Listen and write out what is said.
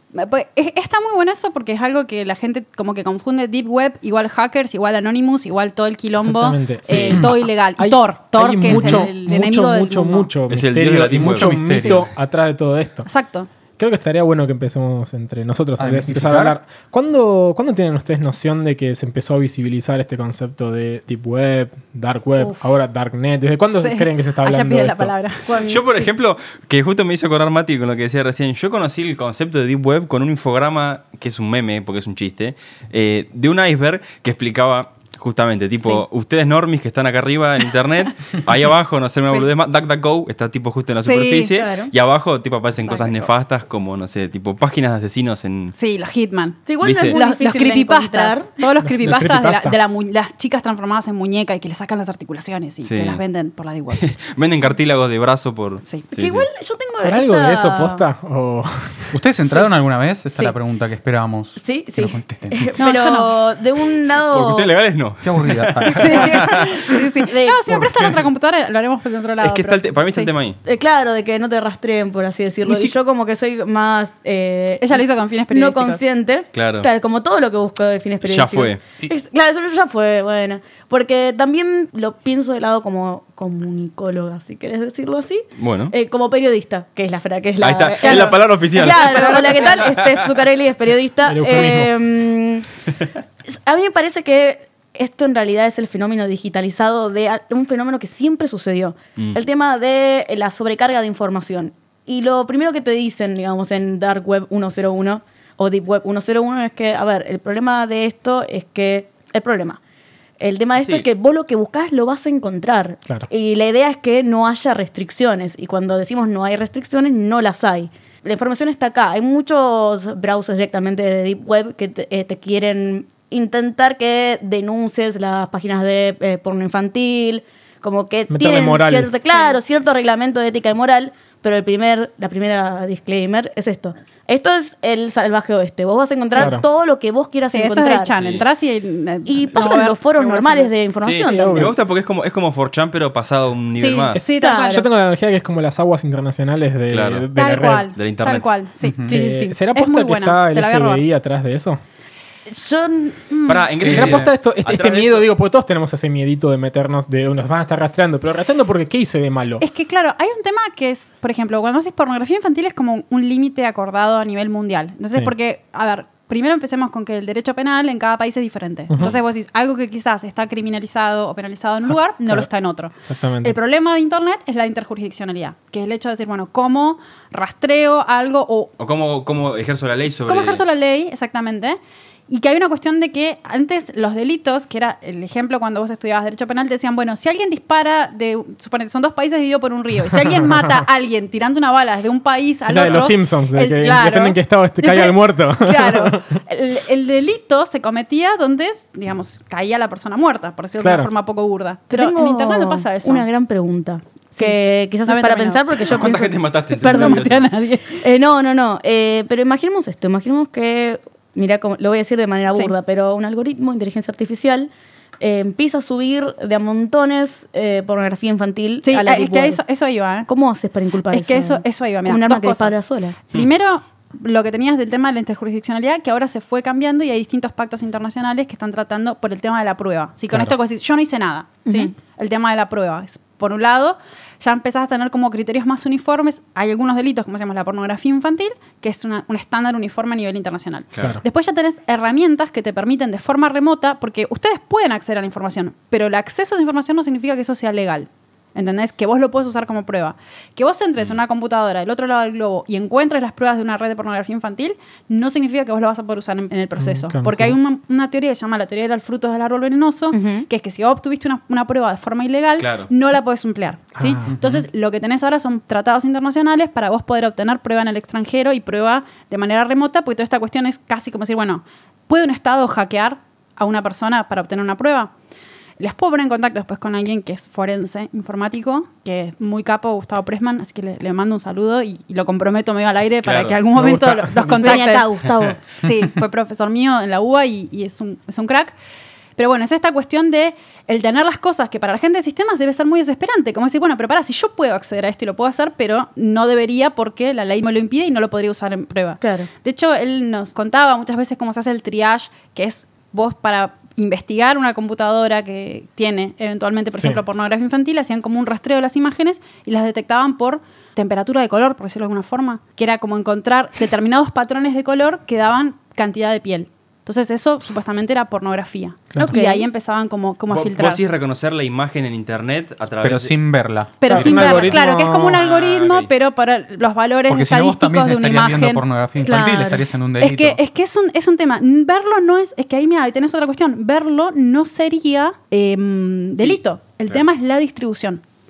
pues, es- Está muy bueno eso porque es algo que la gente como que confunde Deep Web, igual hackers, igual Anonymous, igual todo el quilombo, Exactamente, eh, sí. todo ilegal. Y Hay- Thor, Thor hay que mucho, es el enemigo mucho, del mucho, mundo. mucho Es el dios de misterio la y Deep Web. mucho Mucho mito misterio. atrás de todo esto. Exacto. Creo que estaría bueno que empecemos entre nosotros ¿A tal vez, empezar a desmitificar? hablar. ¿Cuándo, cuándo tienen ustedes noción de que se empezó a visibilizar este concepto de Deep Web, Dark Web, Uf. ahora Darknet? ¿Desde cuándo Sí. creen que se está Allá hablando pide de la esto? palabra. Cuando- Yo, por ejemplo, que justo me hizo acordar Mati con lo que decía recién, yo conocí el concepto de Deep Web con un infograma, que es un meme, porque es un chiste, eh, de un iceberg que explicaba justamente, tipo, ustedes normis que están acá arriba en internet, ahí abajo, no sé, una Sí. boludez más, DuckDuckGo está tipo justo en la Sí, superficie, claro. y abajo tipo aparecen cosas DuckDuckGo. nefastas como, no sé, tipo páginas de asesinos en... Sí, los Hitman. Sí, igual no Viste. es muy Los, los difícil de creepypastas. encontrar. Todos los Los creepypastas, creepypastas. De, la- de la mu- las chicas transformadas en muñeca y que le sacan las articulaciones y Sí. que las venden por la Deep Web. Venden cartílagos de brazo por... Sí. que igual yo tengo ¿Por algo de eso esta- posta? O- ¿Ustedes entraron alguna vez? Esta Sí. es la pregunta que esperábamos. Sí, Que sí. nos contesten. No, Pero yo no. de un lado... Porque ustedes legales no. bueno. Qué aburrida. Sí, sí, sí. De- No, si me ¿Por prestan qué? otra computadora, lo haremos por otro lado. es que está pero- el te- para mí está el sí. tema ahí. Eh, claro, de que no te rastreen, por así decirlo. Ni Y si- yo como que soy más... eh, Ella lo hizo con fines No periodísticos. consciente. Claro. como todo lo que busco de fines Ya periodísticos. fue. Es- claro, eso ya fue, bueno. Porque también lo pienso de lado como comunicóloga, si querés decirlo así. Bueno. Eh, como periodista, que es la fra- que es la, eh, Ahí está, es la palabra oficial. Claro, hola, ¿qué tal? Este Zuccarelli es periodista. El eufemismo. Eh, a mí me parece que esto en realidad es el fenómeno digitalizado de a- un fenómeno que siempre sucedió. Mm. El tema de eh, la sobrecarga de información. Y lo primero que te dicen, digamos, en Dark Web 101 o Deep Web 101 es que, a ver, el problema de esto es que... El problema. El tema de esto Sí. es que vos lo que buscás lo vas a encontrar. Claro. Y la idea es que no haya restricciones. Y cuando decimos no hay restricciones, no las hay. La información está acá. Hay muchos browsers directamente de Deep Web que te, eh, te quieren intentar que denuncies las páginas de eh, porno infantil, como que Meterle tienen moral. cierto, claro, cierto reglamento de ética y moral, pero el primer, la primera disclaimer es esto. Esto es el salvaje oeste. Vos vas a encontrar Claro. todo lo que vos quieras Sí, esto es encontrar. de Chan. Sí. Entrás y. eh, y no pasan va a haber los foros normales de regulaciones. información. Sí, también. me gusta porque es como, es como 4chan, pero pasado a un nivel Sí, más. sí, tal Claro. cual. Yo tengo la energía que es como las aguas internacionales de, Claro. de la Tal red. cual. de la internet. Tal cual, sí. sí, Eh, sí, sí. ¿Será Es muy posta que buena, está te el la voy a robar. FBI atrás de eso? Yo n- Pará, ¿en qué ¿Será sentido? posta esto, este, este Atrás de miedo? esto- Digo, porque todos tenemos ese miedito de meternos, de nos van a estar rastreando, pero rastreando porque ¿qué hice de malo? Es que claro, hay un tema que es, por ejemplo, cuando haces pornografía infantil es como un, un límite acordado a nivel mundial. Entonces, Sí. porque, a ver, primero empecemos con que el derecho penal en cada país es diferente. Ujú. Ah, Entonces vos decís, algo que quizás está criminalizado o penalizado en un lugar, no claro. lo está en otro. Exactamente. El problema de Internet es la interjurisdiccionalidad, que es el hecho de decir, bueno, ¿cómo rastreo algo o ¿O cómo, cómo ejerzo la ley sobre...? ¿Cómo ejerzo la ley? Exactamente. Y que hay una cuestión de que antes los delitos, que era el ejemplo cuando vos estudiabas Derecho Penal, te decían, bueno, si alguien dispara de, suponete, son dos países divididos por un río, y si alguien mata a alguien tirando una bala desde un país al Es la de otro... los Simpsons, de el- que depende en qué estado este- caiga el muerto. claro. El, el delito se cometía donde, digamos, caía la persona muerta, por decirlo de Claro. una forma poco burda. Pero tengo en Internet no pasa eso. Una gran pregunta. Sí. Que quizás No es había para pensar terminado. porque yo ¿Cuánta pienso- gente mataste? Perdón, Perdón, maté a nadie. Eh, no, no, no. Eh, pero imaginemos esto. Imaginemos que, mira, lo voy a decir de manera Sí. burda, pero un algoritmo, inteligencia artificial, eh, empieza a subir de a montones eh, pornografía infantil Sí, a la eh, es Deep que Web. eso, eso iba, ¿eh? ¿Cómo haces para inculpar Es eso? que eso, eso iba, mira. Un arma dos que cosas. dispara sola. Primero, lo que tenías del tema de la interjurisdiccionalidad, que ahora se fue cambiando y hay distintos pactos internacionales que están tratando por el tema de la prueba. ¿sí? Con Claro. esto que vos decís, yo no hice nada, ¿sí? Ujú. El tema de la prueba. Es, por un lado, ya empezás a tener como criterios más uniformes. Hay algunos delitos, como decíamos, la pornografía infantil, que es una- un estándar uniforme a nivel internacional. Claro. Después ya tenés herramientas que te permiten de forma remota, porque ustedes pueden acceder a la información, pero el acceso a esa información no significa que eso sea legal. ¿Entendés? Que vos lo puedes usar como prueba. Que vos entres en una computadora del otro lado del globo y encuentres las pruebas de una red de pornografía infantil, no significa que vos lo vas a poder usar en, en el proceso. Mm, claro, Porque hay claro. una, una teoría que se llama la teoría del fruto del árbol venenoso, Ujú. que es que si vos obtuviste una, una prueba de forma ilegal, Claro. no la podés emplear. ¿sí? Ah, Entonces, lo que tenés ahora son tratados internacionales para vos poder obtener prueba en el extranjero y prueba de manera remota, porque toda esta cuestión es casi como decir, bueno, ¿puede un Estado hackear a una persona para obtener una prueba? Les puedo poner en contacto después con alguien que es forense informático, que es muy capo, Gustavo Pressman, así que le, le mando un saludo y, y lo comprometo medio al aire para Claro. que algún Me momento gusta. lo- los contacte. Vení acá, Gustavo. Sí, fue profesor mío en la UBA y, y es, un, es un crack. Pero bueno, es esta cuestión de el tener las cosas que para la gente de sistemas debe ser muy desesperante. Como decir, bueno, pero para, si yo puedo acceder a esto y lo puedo hacer, pero no debería porque la ley me lo impide y no lo podría usar en prueba. Claro. De hecho, él nos contaba muchas veces cómo se hace el triage, que es vos para investigar una computadora que tiene eventualmente, por Sí. ejemplo, pornografía infantil, hacían como un rastreo de las imágenes y las detectaban por temperatura de color, por decirlo de alguna forma, que era como encontrar determinados patrones de color que daban cantidad de piel. Entonces eso supuestamente era pornografía. Claro. Y Ok. ahí empezaban como, como a Vos, filtrar. vos sí reconocer la imagen en internet a través Pero de- sin verla. Pero Claro, sin un verla, algoritmo- claro, que es como un Ah, algoritmo, ok. pero para los valores Porque si no, vos también estadísticos de una estarías viendo imagen. pornografía infantil, Claro. estarías en un delito. Es que, es que es un, es un tema. N- Verlo no es. Es que ahí, mira, ahí tenés otra cuestión. Verlo no sería em, delito. El claro. tema es la distribución.